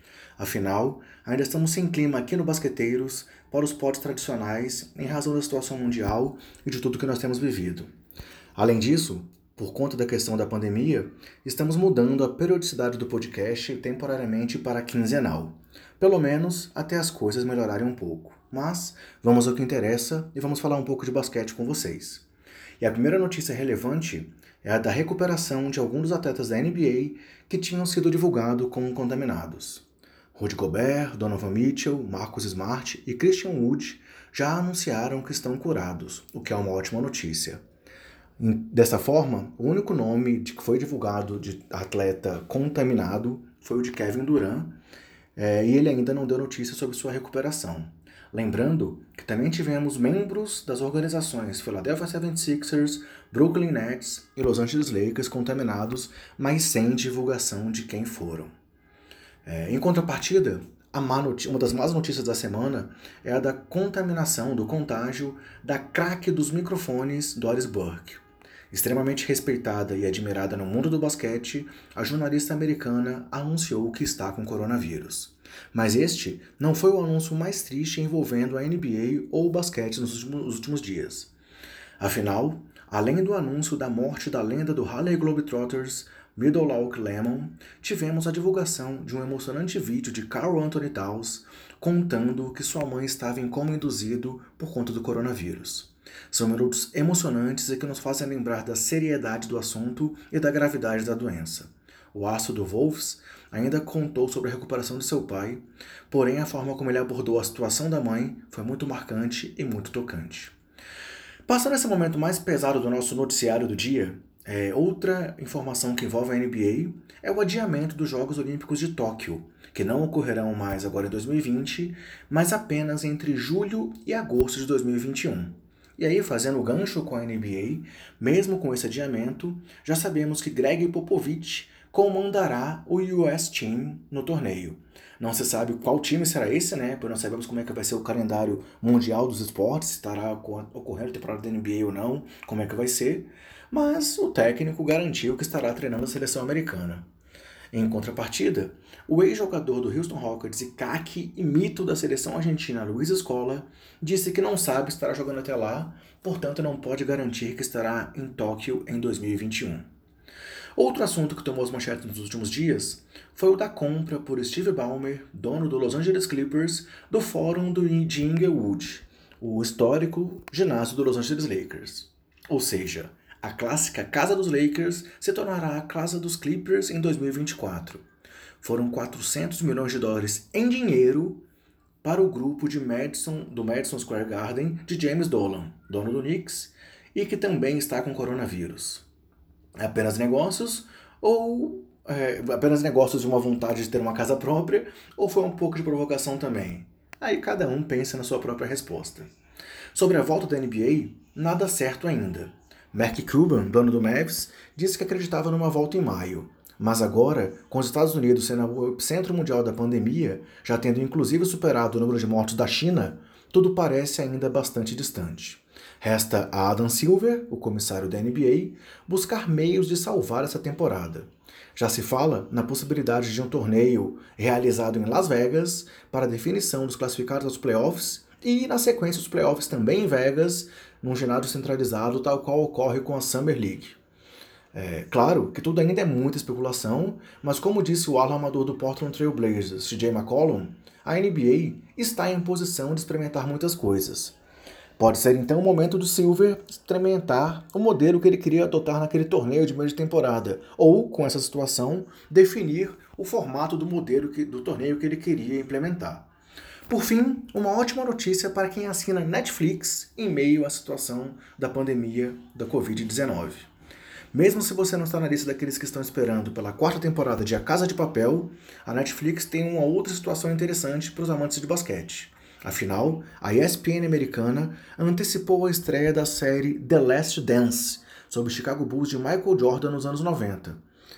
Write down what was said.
Afinal, ainda estamos sem clima aqui no Basqueteiros para os pods tradicionais em razão da situação mundial e de tudo que nós temos vivido. Além disso, por conta da questão da pandemia, estamos mudando a periodicidade do podcast temporariamente para quinzenal. Pelo menos até as coisas melhorarem um pouco. Mas vamos ao que interessa e vamos falar um pouco de basquete com vocês. E a primeira notícia relevante é a da recuperação de alguns dos atletas da NBA que tinham sido divulgados como contaminados. Rudy Gobert, Donovan Mitchell, Marcus Smart e Christian Wood já anunciaram que estão curados, o que é uma ótima notícia. Dessa forma, o único nome de que foi divulgado de atleta contaminado foi o de Kevin Durant, é, e ele ainda não deu notícia sobre sua recuperação. Lembrando que também tivemos membros das organizações Philadelphia 76ers, Brooklyn Nets e Los Angeles Lakers contaminados, mas sem divulgação de quem foram. É, em contrapartida, uma das más notícias da semana é a da contaminação, do contágio da craque dos microfones Doris Burke. Extremamente respeitada e admirada no mundo do basquete, a jornalista americana anunciou que está com coronavírus. Mas este não foi o anúncio mais triste envolvendo a NBA ou o basquete nos últimos dias. Afinal, além do anúncio da morte da lenda do Harley Globetrotters, Middlewalk Lemon, tivemos a divulgação de um emocionante vídeo de Carl Anthony Towns contando que sua mãe estava em coma induzido por conta do coronavírus. São minutos emocionantes e que nos fazem lembrar da seriedade do assunto e da gravidade da doença. O astro do Wolves ainda contou sobre a recuperação de seu pai, porém a forma como ele abordou a situação da mãe foi muito marcante e muito tocante. Passando esse momento mais pesado do nosso noticiário do dia, é, outra informação que envolve a NBA é o adiamento dos Jogos Olímpicos de Tóquio, que não ocorrerão mais agora em 2020, mas apenas entre julho e agosto de 2021. E aí, fazendo gancho com a NBA, mesmo com esse adiamento, já sabemos que Greg Popovich comandará o US Team no torneio. Não se sabe qual time será esse, né? Porque não sabemos como é que vai ser o calendário mundial dos esportes, se estará ocorrendo a temporada da NBA ou não, como é que vai ser. Mas o técnico garantiu que estará treinando a seleção americana. Em contrapartida, o ex-jogador do Houston Rockets e caque e mito da seleção argentina Luiz Escola disse que não sabe se estará jogando até lá, portanto não pode garantir que estará em Tóquio em 2021. Outro assunto que tomou as manchetes nos últimos dias foi o da compra por Steve Ballmer, dono do Los Angeles Clippers, do Fórum de Inglewood, o histórico ginásio do Los Angeles Lakers. Ou seja, a clássica Casa dos Lakers se tornará a Casa dos Clippers em 2024. Foram 400 milhões de dólares em dinheiro para o grupo de Madison, do Madison Square Garden de James Dolan, dono do Knicks, e que também está com coronavírus. Apenas negócios ou é, apenas negócios de uma vontade de ter uma casa própria ou foi um pouco de provocação também? Aí cada um pensa na sua própria resposta. Sobre a volta da NBA, nada certo ainda. Mark Cuban, dono do Mavs, disse que acreditava numa volta em maio. Mas agora, com os Estados Unidos sendo o centro mundial da pandemia, já tendo inclusive superado o número de mortos da China, tudo parece ainda bastante distante. Resta a Adam Silver, o comissário da NBA, buscar meios de salvar essa temporada. Já se fala na possibilidade de um torneio realizado em Las Vegas para definição dos classificados aos playoffs e, na sequência, os playoffs também em Vegas, num ginásio centralizado, tal qual ocorre com a Summer League. É, claro que tudo ainda é muita especulação, mas como disse o alarmador do Portland Trail Blazers, CJ McCollum, a NBA está em posição de experimentar muitas coisas. Pode ser então o momento do Silver experimentar o modelo que ele queria adotar naquele torneio de meio de temporada, ou, com essa situação, definir o formato do modelo que, do torneio que ele queria implementar. Por fim, uma ótima notícia para quem assina Netflix em meio à situação da pandemia da Covid-19. Mesmo se você não está na lista daqueles que estão esperando pela quarta temporada de A Casa de Papel, a Netflix tem uma outra situação interessante para os amantes de basquete. Afinal, a ESPN americana antecipou a estreia da série The Last Dance, sobre o Chicago Bulls de Michael Jordan nos anos 90.